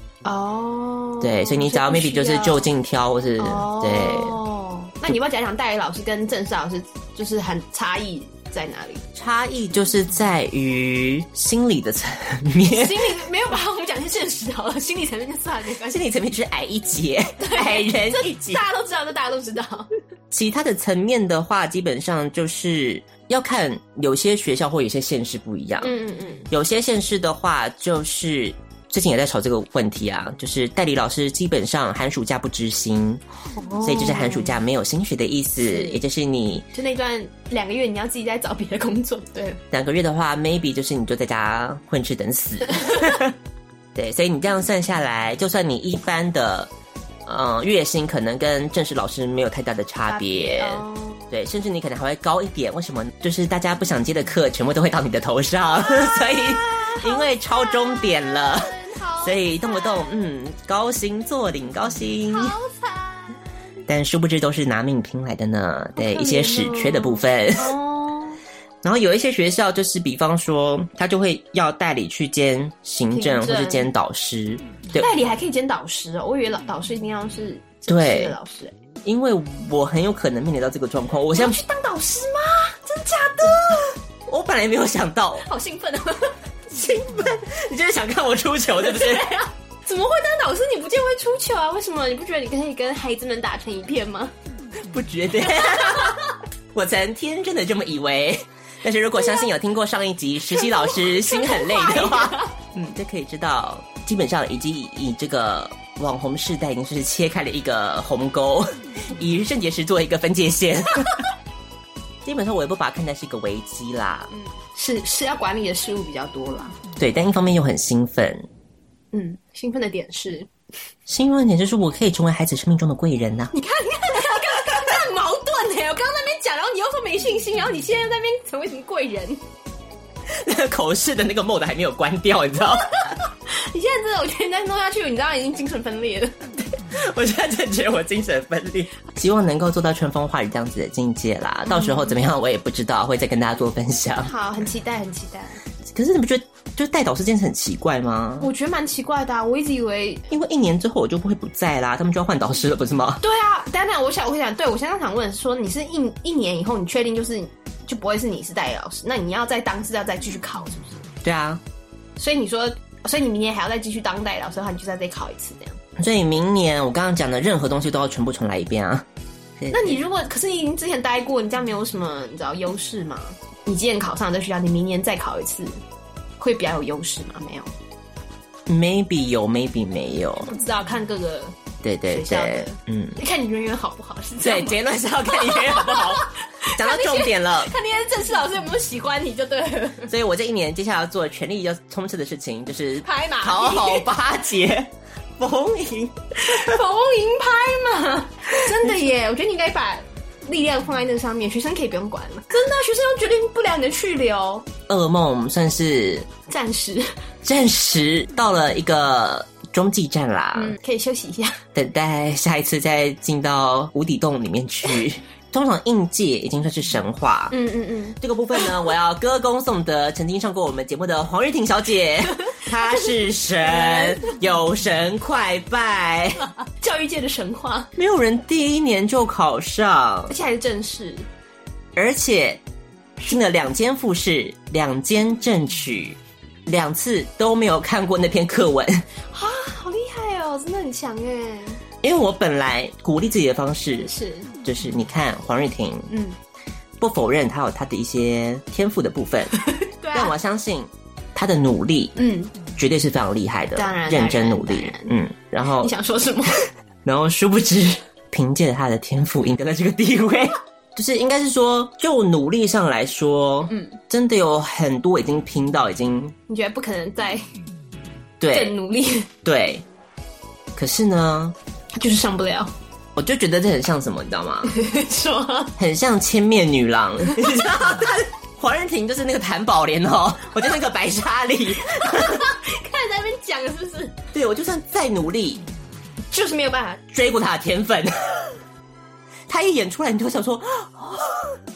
哦，对，所以你只要 maybe 就是就近挑或是、对对。哦，那你要不要讲讲代理老师跟正式老师就是很差异在 哪里？差异就是在于心理的层面， 心理没有吧？我们讲些现实好了，心理层面就算了，没关系心。理层面就是矮一截，矮人一这截。大家都知道，这大家都知道。其他的层面的话，基本上就是要看有些学校或有些县市不一样。嗯嗯嗯，有些县市的话，就是最近也在吵这个问题啊，就是代理老师基本上寒暑假不知薪，所以就是寒暑假没有薪水的意思，是也就是你就那段两个月，你要自己再找别的工作。对，两个月的话，maybe 就是你就在家混吃等死。对，所以你这样算下来，就算你一般的，嗯、月薪可能跟正式老师没有太大的差别，哦对，甚至你可能还会高一点。为什么？就是大家不想接的课，全部都会到你的头上， 所以因为超终点了，所以动不动嗯高薪坐领高薪，好惨。但殊不知都是拿命拼来的呢。对，一些死缺的部分。哦，然后有一些学校就是，比方说，他就会要代理去兼行政行或政是兼导师，对，代理还可以兼导师哦，我以为老导师一定要是正式对的老师。因为我很有可能面临到这个状况。我现要在去当导师吗？真假的？ 我本来没有想到，好兴奋啊！你就是想看我出糗，对不 对？怎么会当导师？你不见会出糗啊？为什么？你不觉得你可以跟孩子们打成一片吗？不觉得， 我曾天真的这么以为。但是如果相信有听过上一集实习老师心很累的话，嗯，就可以知道，基本上已经以以这个网红世代已经是切开了一个鸿沟，以肾结石做一个分界线。基本上我也不把它看待是一个危机啦，是是要管理的事物比较多啦。对，但一方面又很兴奋，嗯，兴奋的点是，兴奋的点就是我可以成为孩子生命中的贵人呐、 你看，你看，你看，刚刚刚很矛盾呢。我刚刚那边讲，然后你又说没信心，然后你现在在那边成为什么贵人？那个口试的那个 mode 还没有关掉，你知道？你现在真的，我觉得你再弄下去，你知道已经精神分裂了。 我现在真觉得我精神分裂，嗯希望能够做到春风化雨这样子的境界啦。到时候怎么样我也不知道，会再跟大家做分享。好，很期待，很期待。可是你不觉得就是带导师这件事很奇怪吗？我觉得蛮奇怪的、啊，我一直以为。因为一年之后我就不会不在啦，他们就要换导师了，不是吗？对啊，丹丹，我想，我想，对我现在想问说，你是一一年以后，你确定就是就不会是你是代理老师？那你要在当时要再继续考，是不是？对啊，所以你说，所以你明年还要再继续当代理老师的话，你就再再考一次这样。所以明年我刚刚讲的任何东西都要全部重来一遍啊。那你如果可是你已经之前待过，你这样没有什么你知道优势吗？你今年考上这学校，你明年再考一次，会比较有优势吗？没有， maybe 有，maybe 没有，不知道看各个，对对学校对的，嗯，看你人缘好不好，是对，这样吗结论是要看你人好不 好。讲到重点 了，看那些正式老师有没有喜欢你就对了。所以我这一年接下来要做全力要冲刺的事情就是拍马屁讨好巴结， 逢迎。 逢迎拍 嘛，真的耶！我觉得你应该把力量放在那上面，学生可以不用管了。真的，啊学生又决定不了你的去留，噩梦算是暂时，暂时到了一个中继站啦，嗯，可以休息一下。等待下一次再进到无底洞里面 去。通常应届已经算是神话。嗯嗯嗯，这个部分呢，我要歌功颂德，曾经上过我们节目的黄玉婷小 姐，她是神，有神快 拜， 教育界的神话，没有人第一年就考上而，且还是正式，而且进了两间复试，两间正取，两次都没有看过那篇课文。好厉害哦，真的很强哎。因为我本来鼓励自己的方式是，就是，你看黄瑞婷嗯，不否认她有她的一些天赋的部分， 对但啊，我相信她的努力嗯，绝对是非常厉害的，当然认真当然努力，嗯，然后你想说什 么？然后殊不知凭借着她的天赋赢得了这个地 位。就是应该是说，就努力上来说，嗯嗯，真的有很多已经拼到已经你觉得不可能再对更努力，对，可是呢，就是上不了。我就觉得这很像什么，你知道吗？ 说很像千面女郎， 你知道吗？黄仁婷就是那个谭宝莲哦，我就那个白沙莉，看你在那边讲是不是？ 对我就算再努力就是没有办法，追过她的天分， 她一演出来，你就会想说， 啊